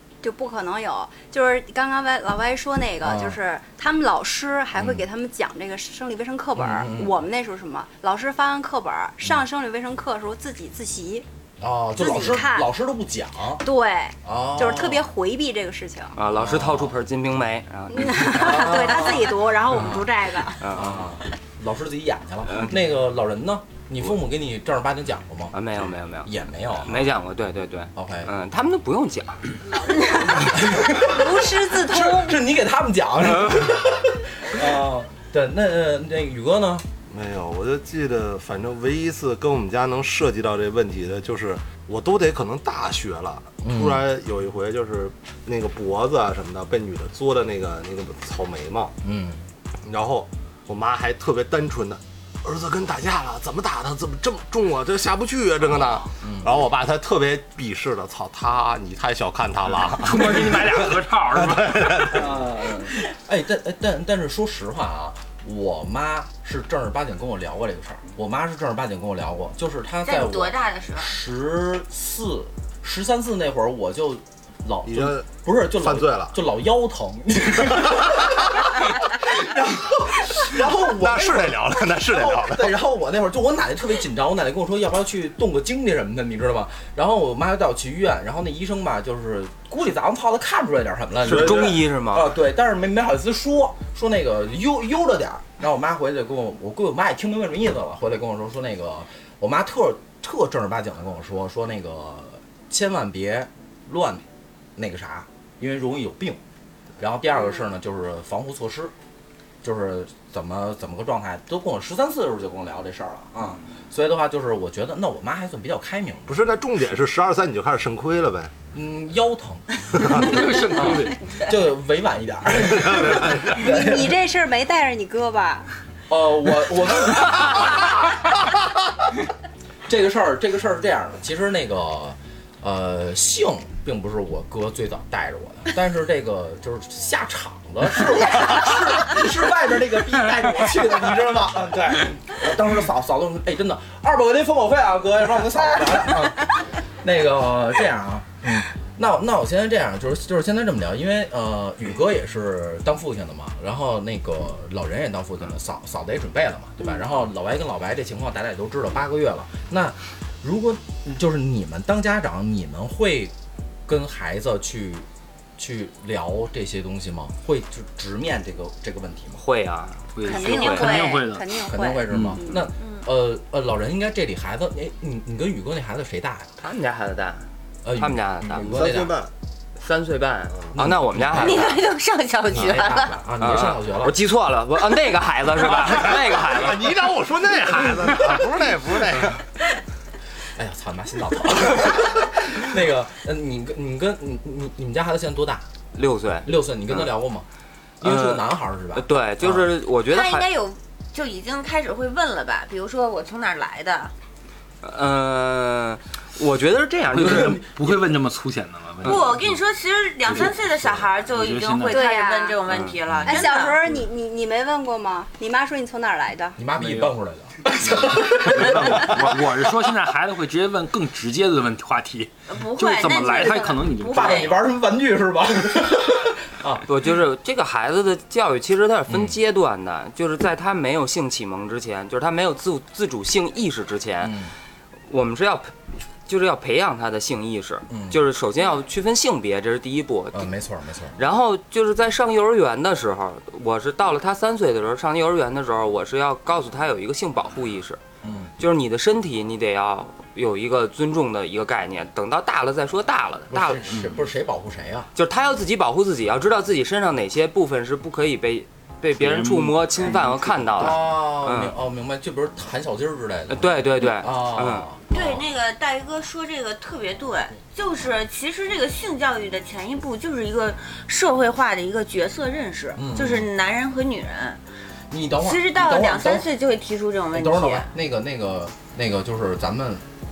就不可能有。就是刚刚歪老歪说那个，啊嗯就是他们老师还会给他们讲这个生理卫生课本儿。嗯嗯嗯嗯我们那时候什么，老师发完课本儿，上生理卫生课的时候自己自习，哦，就自己老师看老师都不讲，对，哦，就是特别回避这个事情。啊，老师掏出盆金瓶梅，啊然哦后对他自己读，然后我们读这个。 啊，老师自己演去了。那个老人呢？你父母给你正儿八经讲过吗？啊，没有没有没有，也没有。没讲过，对对对哦 OK 哎嗯，他们都不用讲，无师自通。是是你给他们讲是吧？ 哦，对，那呃那宇哥呢？没有，我就记得，反正唯一一次跟我们家能涉及到这问题的，就是我都得可能大学了，突然有一回就是那个脖子啊什么的被女的嘬的那个那个草莓嘛，嗯，然后我妈还特别单纯的，儿子跟打架了，怎么打的？怎么这么重啊？这下不去啊，这个呢。然后我爸他特别鄙视的，操他，你太小看他了。 出门给你买俩核桃 是吧？ 哎，但哎但但是说实话啊，我妈是正儿八经跟我聊过这个事儿。我妈是正儿八经跟我聊过，就是她在我你多大的时候？十四、十三四那会儿，我就老你就这不是就老犯罪了就老腰 疼。然后，然后我那是得聊了，那是得聊 了。对，然后我哎那会儿就我奶奶特别紧张，我奶奶跟我说要不要去动个经济什么的，你知道吗？然后我妈就带我去医院，然后那医生吧，就是估计咱们操的看出来点什么了，是你知道吗中医是吗？啊，对，但是没没好意思说说那个悠悠着点儿。然后我妈回来就跟我，我估计我妈也听明白什么意思了，回来跟我说说那个，我妈特特正儿八经的跟我说说那个千万别乱那个啥，因为容易有病。然后第二个事儿呢，就是防护措施，就是怎么怎么个状态，都跟我十三四的时候就跟我聊这事儿了啊、所以的话，就是我觉得那我妈还算比较开明，不是，那重点是十二三你就开始肾亏了呗？嗯，腰疼，肾亏的。就委婉一点儿。你你这事儿没带着你哥吧？呃，我我跟 这个事儿，这个事儿是这样的，其实那个呃性并不是我哥最早带着我的，但是这个就是下场了，是我是是外边那个逼带着我去的，你知道吗？嗯，对，我当时嫂嫂子说，哎，真的二百块钱封口费啊，哥，要不然我跟嫂子来了。 嗯那个这样啊，嗯。那那我现在这样，就是就是现在这么聊，因为呃，宇哥也是当父亲的嘛，然后那个老人也当父亲了，嫂嫂子也准备了嘛，对吧？然后老白跟老白这情况大家也都知道，八个月了。那如果就是你们当家长，你们会跟孩子去去聊这些东西吗？会就直面这个这个问题吗？会啊，会肯学定会会，肯定会的肯定肯定会会。是吗？那呃呃，老人应该这里孩子，哎，你你跟宇哥那孩子谁大呀？他们家孩子大，呃，宇他们家大宇哥三那岁大。半，三岁半啊，那我们家孩子 你大。们都上小你学那大了， 吧啊，你这上小学了 我，记错了，我啊那个孩子是吧？ 那个孩啊子，你让我说那孩子 呢，不是那，不是那个。哎呀，操，妈心脏疼。 那个，呃，你跟你跟你你你们家孩子现在多大？六岁，六岁，你跟他聊过吗？因嗯为是个男孩儿是吧呃？对，就是我哎觉得他应还该有就已经开始会问了吧？比如说我从哪儿来的，嗯，我觉得是这样，会 就是问不会问这么粗浅的了？问嗯不，我跟你说，其实两三岁的小孩儿就已经会开始问这种问题了。嗯哎，真的小时候你你你没问过吗？你妈说你从哪儿来的？你妈逼你蹦出来的。我我是说，现在孩子会直接问更直接的问题话题，呃不就会是，怎么那来这个他可能你就不知道爸爸，会你。玩什么玩具是吧？不就是这个孩子的教育，其实它是分阶段的，就是在他没有性启蒙之前，就是他没有自自主性意识之前，嗯我们是要。就是要培养他的性意识，嗯就是首先要区分性别，这是第一步。嗯，没错儿没错儿。然后就是在上幼儿园的时候，我是到了他三岁的时候，上幼儿园的时候，我是要告诉他有一个性保护意识，嗯，就是你的身体你得要有一个尊重的一个概念，等到大了再说大了的，不大了是谁不是谁保护谁啊？就是他要自己保护自己，要知道自己身上哪些部分是不可以被被别人触摸、侵犯和看到的。哦嗯明哦明白，就比如弹小鸡儿之类的。呃对对对，嗯，哦，对，那个大鱼哥说这个特别对，就是其实这个性教育的前一步就是一个社会化的一个角色认识，嗯就是男人和女人。你等会儿，其实你到了等会儿两三，岁就会提出这种你问题等会儿。你等会儿，那个那个那个，就是咱们